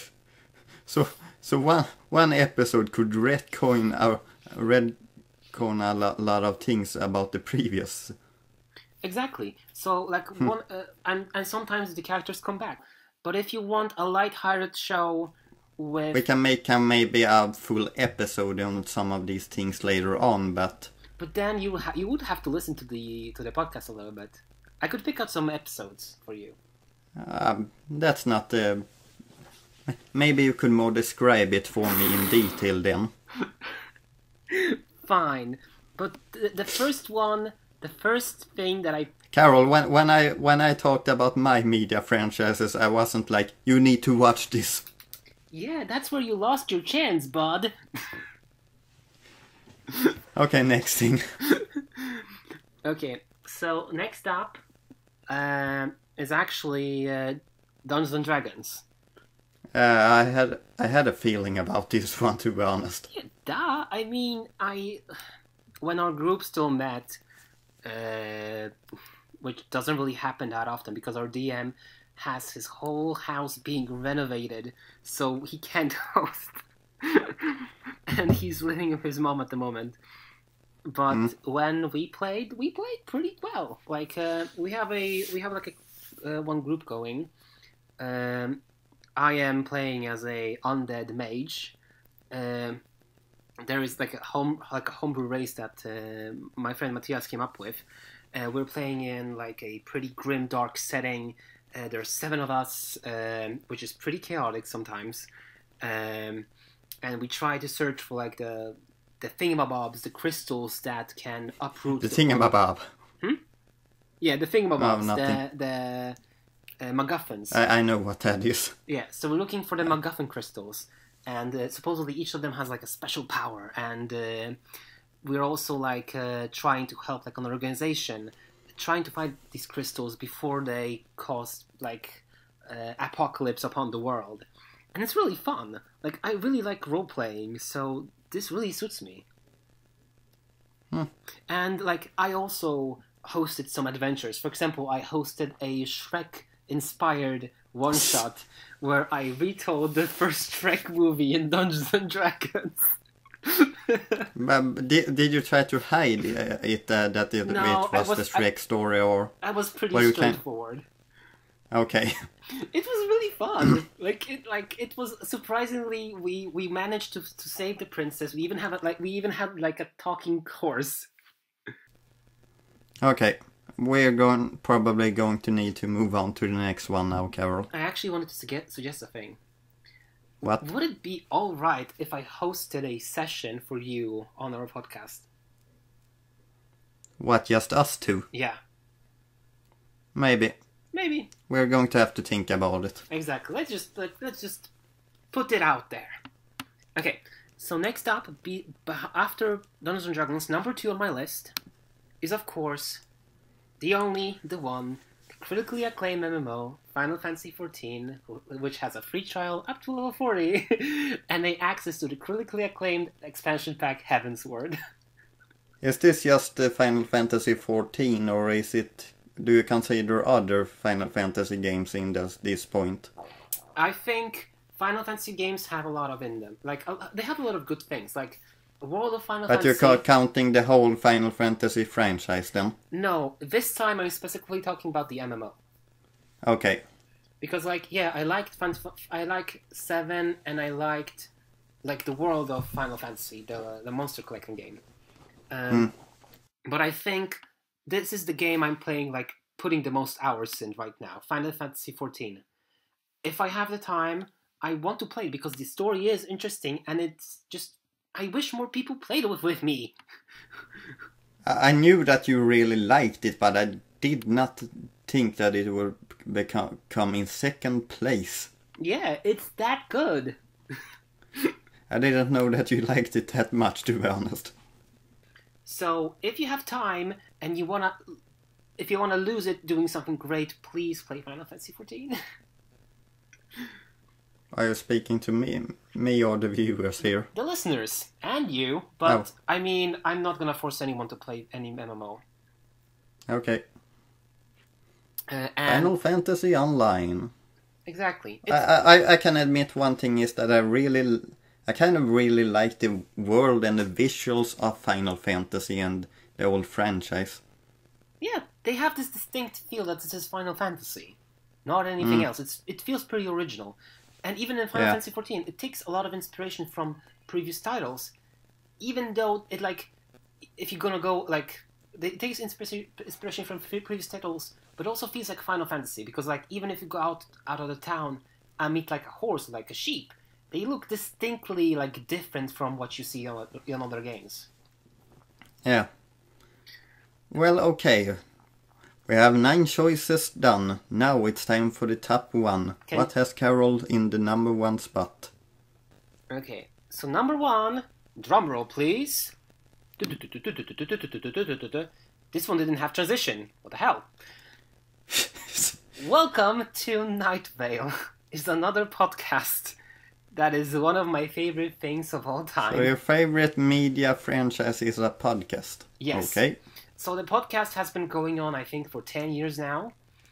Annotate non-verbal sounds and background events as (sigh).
So so one one episode could retcon a retcon a lot, lot of things about the previous. Exactly. So like one, uh, and and sometimes the characters come back. But if you want a light-hearted show with We can make a, maybe a full episode on some of these things later on, but But then you ha- you would have to listen to the to the podcast a little bit. I could pick out some episodes for you. um, that's not. Uh, maybe you could more describe it for me in detail then. (laughs) Fine, but the, the first one, the first thing that I Karol, when when I when I talked about my media franchises, I wasn't like you need to watch this. yeah, that's where you lost your chance, bud. (laughs) Okay, next thing. (laughs) Okay, so next up um, is actually uh, Dungeons and Dragons. Uh, I had I had a feeling about this (laughs) one to be honest. Yeah, duh. I mean, I when our group still met, uh, which doesn't really happen that often because our DM has his whole house being renovated, so he can't (laughs) host, and he's living with his mom at the moment. But when we played, we played pretty well. Like uh, we have a we have like a uh, one group going. Um, I am playing as a undead mage. Um, there is like a home like a homebrew race that uh, my friend Matthias came up with. Uh, we're playing in like a pretty grim, dark setting. Uh, are seven of us, um, which is pretty chaotic sometimes, um, and we try to search for like the the thingamabobs, the crystals that can uproot The thingamabob. Hmm? Yeah, the thingamabobs, No, the the uh, MacGuffins. I, I know what that is. Yeah, so we're looking for the MacGuffin crystals, and uh, supposedly each of them has like a special power, and uh, we're also like uh, trying to help like an organization, trying to find these crystals before they cause like uh, apocalypse upon the world, and it's really fun. Like I really like role playing, so this really suits me. Hmm. And like I also hosted some adventures. For example, I hosted a Shrek inspired one shot where I retold the first Shrek movie in Dungeons and Dragons. (laughs) But did, did you try to hide uh, it uh, that it, No, it I was, the was- I- story or I was pretty Well, straightforward. okay? It was really fun. (clears throat) like it, like it was surprisingly we we managed to to save the princess. We even have a, like we even had like a talking horse. Okay, we're going probably going to need to move on to the next one now, Karol. I actually wanted to suggest suggest a thing. What? Would it be all right if I hosted a session for you on our podcast? What? Just us two? Yeah, Maybe. maybe We're going to have to think about it. exactly. Let's just like, let's just put it out there. Okay, so next up, be, after Dungeons and Dragons, number two on my list is of course the only, the one, the critically acclaimed MMO, Final Fantasy XIV, which has a free trial up to level 40, (laughs) and a access to the critically acclaimed expansion pack Heavensward. (laughs) Is this just the Final Fantasy XIV, or is it? Do you consider other Final Fantasy games in this, this point? I think Final Fantasy games have a lot of in them. Like they have a lot of good things. Like World of Final But you're ca- counting the whole Final Fantasy franchise then? No, this time I'm specifically talking about the MMO Okay. because, like, yeah, I liked Fan- I like Seven, and I liked like the world of Final Fantasy, the the monster collecting game. Um, But I think this is the game I'm playing, like putting the most hours in right now. Final Fantasy fourteen. If I have the time, I want to play because the story is interesting, and it's just I wish more people played with with me. I I knew that you really liked it, but I did not think that it would become come in second place. Yeah, it's that good. I didn't know that you liked it that much, to be honest. So if you have time and you wanna, if you wanna lose it doing something great, please play Final Fantasy XIV. (laughs) Are you speaking to me, me or the viewers here? the listeners and you, but Oh. I mean, I'm not gonna force anyone to play any MMO. Okay. Uh, and Final Fantasy Online. exactly, I, I I can admit one thing is that I really I kind of really like the world and the visuals of Final Fantasy and the old franchise. yeah, they have this distinct feel that this is Final Fantasy, not anything Mm. else. It's it feels pretty original, and even in Final Yeah. Fantasy XIV, it takes a lot of inspiration from previous titles, even though it like if you're gonna go like it takes inspiration inspiration from previous titles, but also feels like Final Fantasy because like even if you go out out of the town and meet like a horse, like a sheep, they look distinctly like different from what you see in other games. Yeah. Well, okay. We have nine choices done. Now it's time for the top one. Can- What has Karol in the number one spot? Okay, so number one, drum roll please. This one didn't have transition. What the hell? Welcome to Night Vale. It's another podcast that is one of my favorite things of all time. So your favorite media franchise is a podcast? Yes. Okay. So the podcast has been going on, I think, for 10 years now.